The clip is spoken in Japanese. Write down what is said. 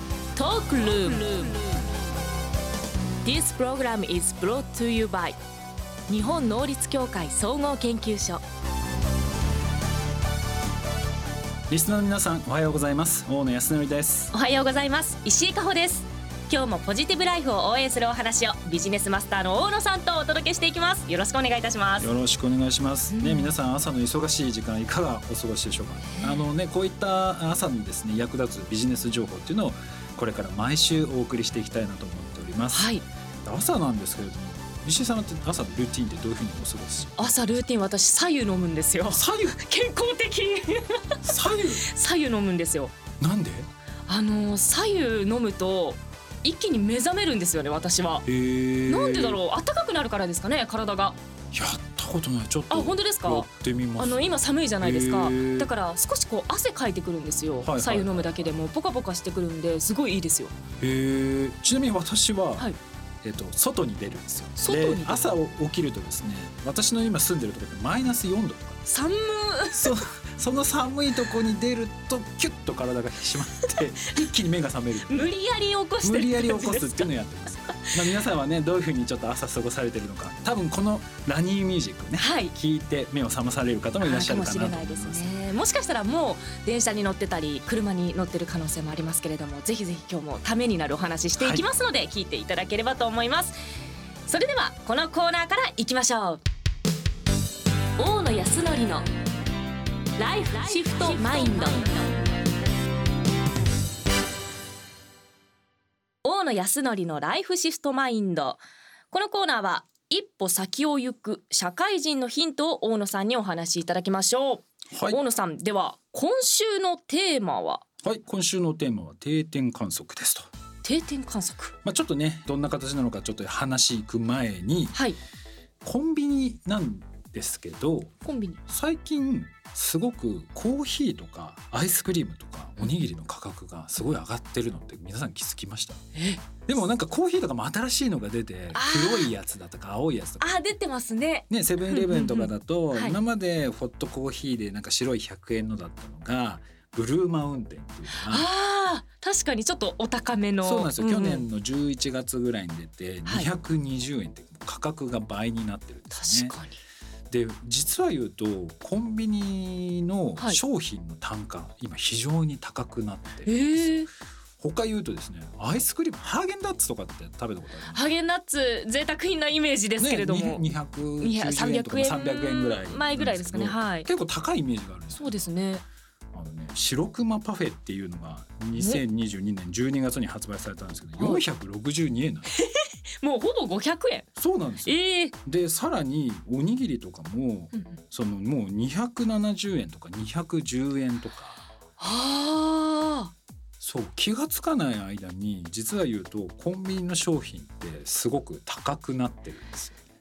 トークルーム This program is brought to you by 日本能率協会総合研究所リスナーの皆さんおはようございます大野康則ですおはようございます石井加穂です今日もポジティブライフを応援するお話をビジネスマスターの大野さんとお届けしていきますよろしくお願いいたしますよろしくお願いします、うねん皆さん朝の忙しい時間いかがお過ごしでしょうかあのねこういった朝にですね役立つビジネス情報っていうのをこれから毎週お送りしていきたいなと思っております、はい朝なんですけれども石井さんって朝のルーティンってどういうふうにお過ごし朝ルーティン私左右飲むんです よ左右健康的左右左右飲むんですよ なんであのー左右飲むと一気に目覚めるんですよね私はえーなんでだろう暖かくなるからですかね体がやったことないちょっとあ本当ですかやってみますあの今寒いじゃないですかへーだから少しこう汗かいてくるんですよいはい左右飲むだけでもポカポカしてくるんですごいいい ですよえーちなみに私は、はいえっと外に出るんですよ外に出るで朝起きるとですね私の今住んでるところってマイナス4度とか寒そ その寒いとこに出るとキュッと体が引き締まって 一気に目が覚めるい無理やり起こして無る理やり感起じこですすっていうのをやっ てます、まあ、皆さんはねどういうふうにちょっと朝過ごされてるのか多分このラニーミュージックねはい聞いて目を覚まされる方もいらっしゃるかなとあ思ーかいもしれないまですすねもしかしたらもう電車に乗ってたり車に乗ってる可能性もありますけれどもぜひぜひ今日もためになるお話ししていきますので、聞いていただければと思いますそれではこのコーナーからいきましょう大野康則のライフシフトマインド大野康則のライフシフトマインドこのコーナーは一歩先を行く社会人のヒントを大野さんにお話しいただきましょう、はい大野さんでは今週のテーマははい、今週のテーマは定点観測ですと、定点観測まあ、ちょっとねどんな形なのかちょっと話行く前にはいコンビニなんですけどコンビニ最近すごくコーヒーとかアイスクリームとかおにぎりの価格がすごい上がってるのって皆さん気づきましたえでもなんかコーヒーとかも新しいのが出てあー黒いやつだとか青いやつとかあ出てますねねセブンイレブンとかだとはい今までホットコーヒーでなんか白い100円のだったのがブルーマウンテンっていうのがあー確かにちょっとお高めのそうなんですよ、ん去年の11月ぐらいに出てはい220円って価格が倍になってるんですね。確かに、で実は言うとコンビニのはい商品の単価、今非常に高くなってるんですよえー、他言うとですねアイスクリームハーゲンダッツとかって食べたことありますハーゲンダッツ贅沢品なイメージですけれども、ね、に290いや円とか300 300円ぐらい前ぐらいですかねはい結構高いイメージがあるんですよそうですねあのね白熊パフェっていうのが2022年12月に発売されたんですけどはい462円なんですもうほぼ500円そうなんですよええでさらにおにぎりとかもーうんうんそのもう270円とか210円とかあそう気がつかない間に実は言うとコンビニの商品ってすごく高くなってるんですよ。ー